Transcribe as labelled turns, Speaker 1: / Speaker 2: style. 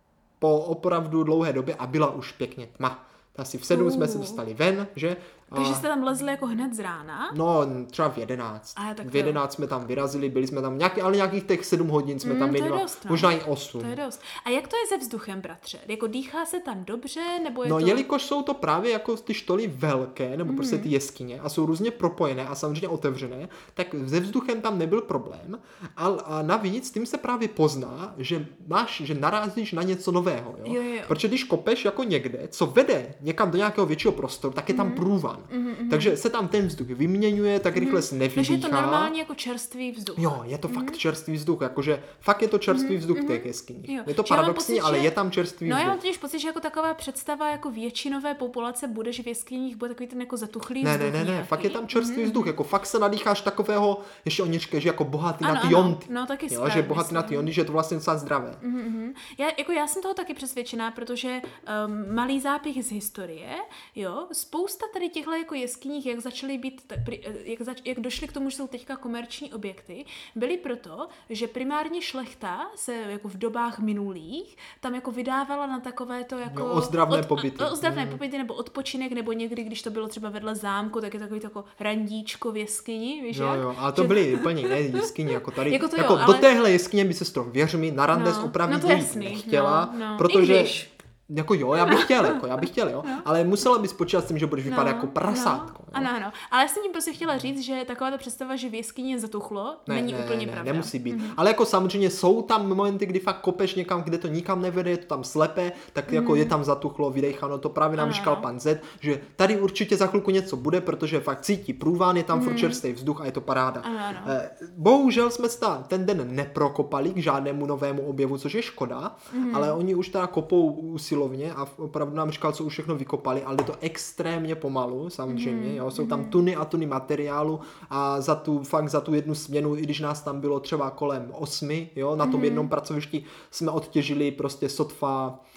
Speaker 1: po opravdu dlouhé době a byla už pěkně tma. Asi v sedm jsme se
Speaker 2: Uh.
Speaker 1: dostali ven, že?
Speaker 2: Takže jste tam lezli jako hned z rána?
Speaker 1: No, třeba v 11.
Speaker 2: A, tak
Speaker 1: v 11 jsme tam vyrazili, byli jsme tam nějaký, ale nějakých těch 7 hodin jsme
Speaker 2: Mm,
Speaker 1: tam
Speaker 2: dost, no.
Speaker 1: možná i 8.
Speaker 2: To je dost. A jak to je se vzduchem, bratře? Jako dýchá se tam dobře, nebo je
Speaker 1: No,
Speaker 2: to...
Speaker 1: jelikož jsou to právě jako ty štoly velké, nebo prostě
Speaker 2: Mhm.
Speaker 1: ty jeskyně a jsou různě propojené a samozřejmě otevřené, tak se vzduchem tam nebyl problém. A, a navíc tím se právě pozná, že máš, že narazíš na něco nového. Jo?
Speaker 2: Jo, jo.
Speaker 1: Protože když kopeš jako někde, co vede někam do nějakého většího prostoru, tak je tam průvan. Takže se tam ten vzduch vyměňuje, tak rychle se
Speaker 2: Takže je to
Speaker 1: nevydýchá.
Speaker 2: normálně jako čerstvý vzduch.
Speaker 1: Jo, je to fakt čerstvý vzduch, jakože fakt je to čerstvý vzduch v těch jeskyních.
Speaker 2: Jo.
Speaker 1: Je to paradoxní,
Speaker 2: pocit,
Speaker 1: ale
Speaker 2: že-
Speaker 1: je tam čerstvý
Speaker 2: No já mám
Speaker 1: vzduch.
Speaker 2: totiž pocit, že jako taková představa jako většinové populace bude, že v jeskyních bude takový ten jako zatuchlý
Speaker 1: Ne,
Speaker 2: vzduch
Speaker 1: ne, ne, ne,
Speaker 2: nějaký.
Speaker 1: fakt je tam čerstvý vzduch, jako fakt se nadýcháš takového, ještě říkají, že jako bohatý
Speaker 2: Ano,
Speaker 1: na ty jonty.
Speaker 2: no, taky
Speaker 1: jo, že bohatý na ty jonty, že je to vlastně docela zdravé.
Speaker 2: Mhm. Já, jako já jsem toho taky přesvědčená, protože um, malý zápich z historie, jo, spousta tady těchto jako jeskyních, jak začaly být, jak, zač, jak došly k tomu, že jsou teďka komerční objekty, byly proto, že primárně šlechta se jako v dobách minulých tam jako vydávala na takové to jako...
Speaker 1: Jo, ozdravné pobyty.
Speaker 2: O, ozdravné
Speaker 1: Mhm.
Speaker 2: pobyty nebo odpočinek, nebo někdy, když to bylo třeba vedle zámku, tak je takový to jako randíčko v jeskyni, víš
Speaker 1: Jo,
Speaker 2: jak?
Speaker 1: jo, ale to
Speaker 2: Že-
Speaker 1: byly úplně jiné jeskyně, jako tady.
Speaker 2: Jako to jo,
Speaker 1: jako do
Speaker 2: ale-
Speaker 1: téhle jeskyně by se to, věř mi, na randes
Speaker 2: No,
Speaker 1: opravdu
Speaker 2: no to jasný,
Speaker 1: nechtěla,
Speaker 2: no, no. I
Speaker 1: protože...
Speaker 2: když.
Speaker 1: Jako jo, já bych chtěl, jako já bych chtěl, jo. Ale musela bys počítat s tím, že budeš vypadat jako
Speaker 2: No,
Speaker 1: prasátko.
Speaker 2: No, ano, ano. Ale já jsem tím prostě chtěla říct, že taková ta představa, že v jeskyni zatuchlo,
Speaker 1: Ne,
Speaker 2: není
Speaker 1: ne,
Speaker 2: úplně
Speaker 1: ne,
Speaker 2: pravda.
Speaker 1: nemusí být. Ale jako samozřejmě jsou tam momenty, kdy fakt kopeš někam, kde to nikam nevede, je to tam slepé, tak jako je tam zatuchlo, vydechano, to právě nám
Speaker 2: Ano,
Speaker 1: říkal pan Z, že tady určitě za chvilku něco bude, protože fakt cítí průván, je tam furt čerstvý vzduch a je to paráda.
Speaker 2: Ano, ano.
Speaker 1: Eh, Bohužel jsme se ten den neprokopali k žádnému novému objevu, což je škoda, ale oni už teda kopou usilovně a opravdu nám říkal, co už všechno vykopali, ale je to extrémně pomalu, samozřejmě, jo, jsou tam tuny a tuny materiálu a za tu, fakt za tu jednu směnu, i když nás tam bylo třeba kolem osmi, jo, na tom jednom pracovišti jsme odtěžili prostě sotva,